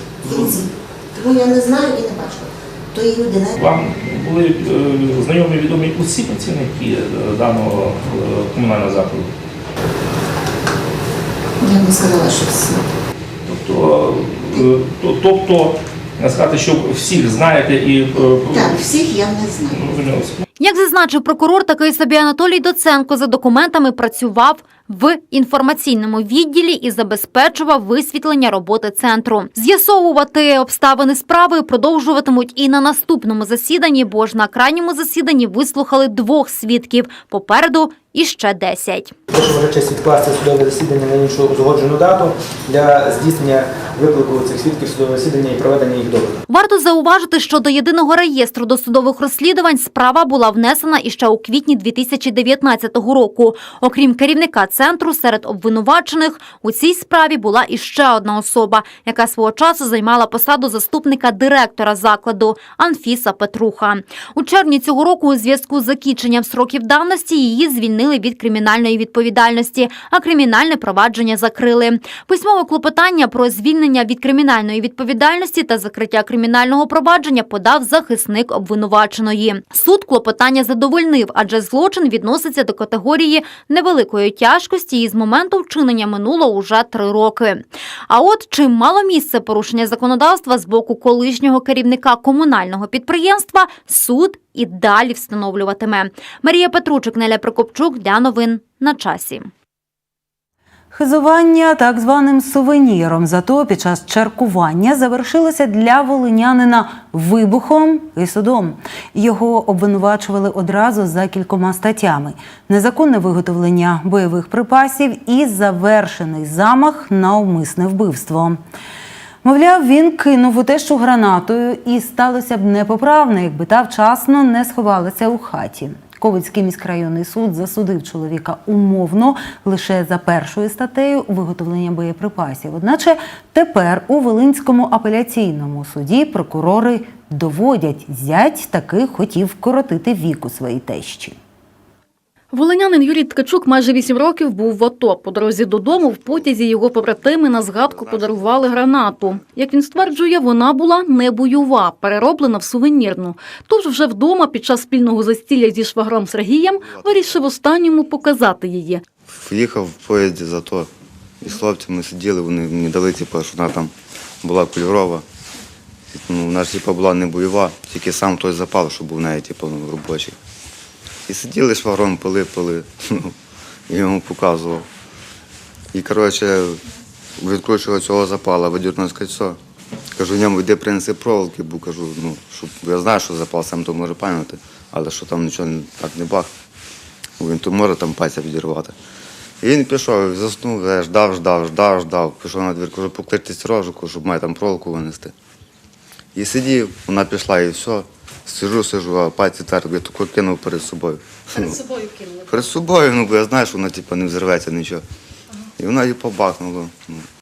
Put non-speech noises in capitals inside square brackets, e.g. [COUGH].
в кінці. Тому я не знаю і не бачила. Тої людини. Вам були е, знайомі відомі усі працівники е, даного е, комунального закладу? Я б не сказала, що всі. Тобто, то- тобто сказати, що всіх знаєте і Так, всіх я не знаю. Як зазначив прокурор, такий собі Анатолій Доценко за документами працював в інформаційному відділі і забезпечував висвітлення роботи центру. З'ясовувати обставини справи продовжуватимуть і на наступному засіданні, бо ж на крайньому засіданні вислухали двох свідків. Попереду іще десять. Прошу ваша відкласти судове засідання на іншу узгоджену дату для здійснення виклику цих свідків в судове засідання і проведення їх допиту. Варто зауважити, що до єдиного реєстру досудових розслідувань справа була внесена іще у квітні 2019 року. Окрім керівника центру, серед обвинувачених у цій справі була іще одна особа, яка свого часу займала посаду заступника директора закладу Анфіса Петруха. У червні цього року, у зв'язку з закінченням сроків давності, її звільнили від кримінальної відповідальності, а кримінальне провадження закрили. Письмове клопотання про звільнення від кримінальної відповідальності та закриття кримінального провадження подав захисник обвинуваченої. Суд клопотання задовольнив, адже злочин відноситься до категорії невеликої тяжкості і з моменту вчинення минуло уже три роки. А от чи мало місце порушення законодавства з боку колишнього керівника комунального підприємства, суд і далі встановлюватиме. Марія Петручик, Неля Прокопчук для новин на часі. Хизування так званим сувеніром. Зато під час чаркування завершилося для волинянина вибухом і судом. Його обвинувачували одразу за кількома статтями: незаконне виготовлення бойових припасів і завершений замах на умисне вбивство. Мовляв, він кинув у тещу гранатою і сталося б непоправне, якби та вчасно не сховалася у хаті. Ковицький міськрайонний суд засудив чоловіка умовно лише за першою статтею виготовлення боєприпасів. Одначе тепер у Волинському апеляційному суді прокурори доводять зять таки хотів коротити вік у своїй тещі. Волинянин Юрій Ткачук майже вісім років був в АТО. По дорозі додому в потязі його побратими на згадку подарували гранату. Як він стверджує, вона була не бойова, перероблена в сувенірну. Тож вже вдома під час спільного застілля зі швагром Сергієм вирішив останньому показати її. Їхав в поїзді зато. І з хлопцями сиділи, вони мені дали, типу, що вона там була кольорова. Ну, вона ж типу, була не бойова, тільки сам той запал, що був в неї, типу, ну, робочий. І сиділи швагром, пили, пили. [LAUGHS] І йому показував. І коротше, відкручував цього запала, видірнулось кольцо. Кажу, ньому йди принеси проволоки, бо кажу, ну, щоб я знаю, що запал сам то може пам'ятати, але що там нічого так не бах. Він то може там пальця відірвати. І він пішов, заснув, я ждав, ждав, ждав, ждав. Пішов на двір, кажу, покличте сторожку, щоб має там проволоку винести. І сидів, вона пішла і все. Сижу, сижу, а пальці терпи, я тако кинув перед собою. Перед собою кинув? Перед собою, ну бо я знаю, що вона типу, не взірветься нічого. І вона її побахнула. Ну.